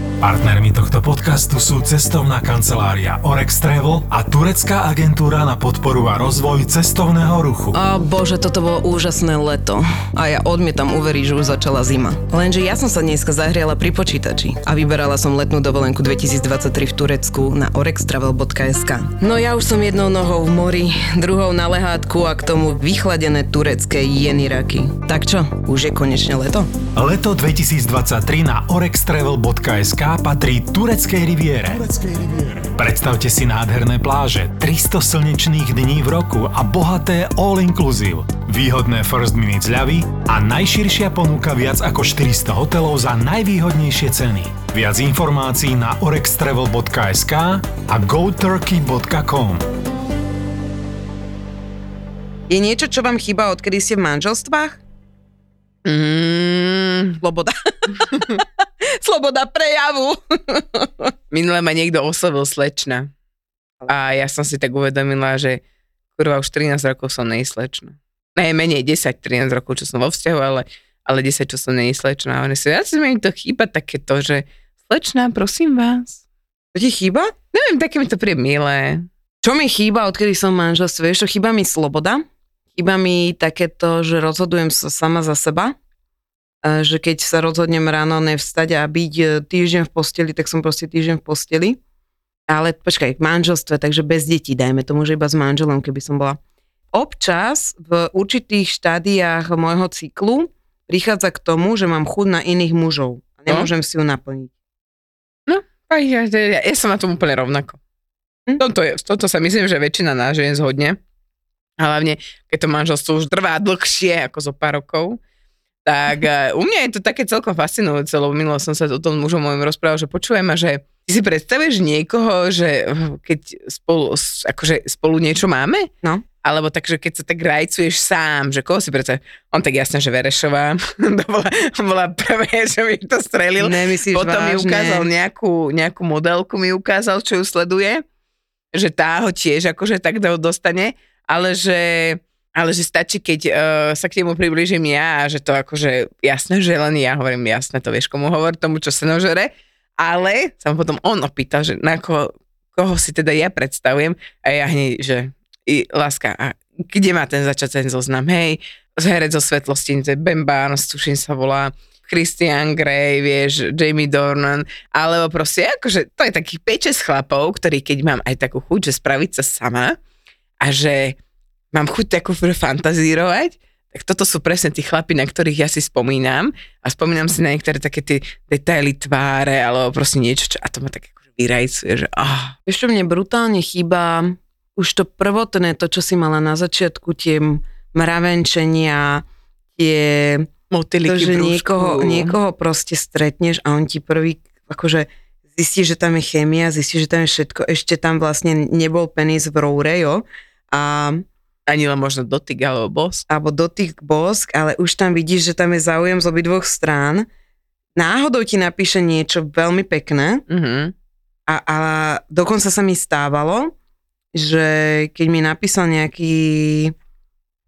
Partnermi tohto podcastu sú cestovná kancelária Orex Travel a turecká agentúra na podporu a rozvoj cestovného ruchu. A bože, toto bolo úžasné leto. A ja odmietam uveriť, že už začala zima. Lenže ja som sa dneska zahriala pri počítači a vyberala som letnú dovolenku 2023 v Turecku na orextravel.sk. No ja už som jednou nohou v mori, druhou na lehátku a k tomu vychladené turecké jeny raky. Tak čo, už je konečne leto? Leto 2023 na orextravel.sk patrí tureckej riviére. Predstavte si nádherné pláže, 300 slnečných dní v roku a bohaté all-inclusive. Výhodné first minute zľavy a najširšia ponuka viac ako 400 hotelov za najvýhodnejšie ceny. Viac informácií na orextravel.sk a goturkey.com Je niečo, čo vám chýba, odkedy ste v manželstvách? Mm, Sloboda. Sloboda prejavu. minule ma niekto oslovil slečna. A ja som si tak uvedomila, že kurva už 13 rokov som nejslečna. Ne, menej 10-13 rokov, čo som vo vzťahu, ale, ale 10, čo som nejslečna. A oni si, ja si mi to chýba takéto, že slečna, prosím vás. To ti chýba? Neviem, také mi to príde milé. Čo mi chýba, odkedy som manželstve? Vieš, čo chýba mi sloboda. Chýba mi takéto, že rozhodujem sa sama za seba. Že keď sa rozhodnem ráno nevstať a byť e, týždeň v posteli, tak som proste týždeň v posteli. Ale počkaj, v manželstve, takže bez detí, dajme tomu, že iba s manželom, keby som bola. Občas v určitých štádiách môjho cyklu prichádza k tomu, že mám chuť na iných mužov. A nemôžem si ju naplniť. Aj, ja, ja, ja som na tom úplne rovnako. Hm? Toto, je, toto sa myslím, že väčšina nás žien zhodne. Hlavne, keď to manželstvo už trvá dlhšie ako zo pár rokov, tak eh, u mňa je to také celkom fascinujúce, lebo minulo som sa o tom mužom mojim rozprával, že počujem a že ty si predstavíš niekoho, že keď spolu, akože spolu niečo máme? No. Alebo tak, že keď sa tak rajcuješ sám, že koho si predstavíš? On tak jasne, že Verešová. to bola, bola prvé, že mi to strelil. Nemyslíš Potom mi vážne? ukázal nejakú, nejakú modelku, mi ukázal, čo ju sleduje, že tá ho tiež akože tak do- dostane, ale že, ale že stačí, keď uh, sa k nemu približím ja a že to akože jasné, že len ja hovorím, jasné, to vieš komu hovor, tomu, čo sa nožere, ale sa ma potom on opýtal, že na koho, koho si teda ja predstavujem a ja hneď, že i, láska, a kde má ten začať ten zoznam, hej, z herec zo svetlosti, to je Ben Barnes, tuším sa volá, Christian Grey, vieš, Jamie Dornan, alebo proste akože to je takých 5-6 chlapov, ktorí keď mám aj takú chuť, že spraviť sa sama a že mám chuť takú fantazírovať, tak toto sú presne tí chlapi, na ktorých ja si spomínam a spomínam si na niektoré také tie detaily tváre alebo proste niečo, čo, a to ma tak akože vyrajcuje, že ah, Vieš, čo mne brutálne chýba, už to prvotné, to, čo si mala na začiatku, tie mravenčenia, tie, to, motýliky že v brúšku. niekoho, niekoho proste stretneš a on ti prvý, akože zistí, že tam je chémia, zistí, že tam je všetko, ešte tam vlastne nebol penis v roure, jo, a Ani len možno dotyk alebo bosk. alebo dotyk bosk, ale už tam vidíš, že tam je záujem z obidvoch strán. Náhodou ti napíše niečo veľmi pekné, Mhm. A, a dokonca sa mi stávalo, že keď mi napísal nejaký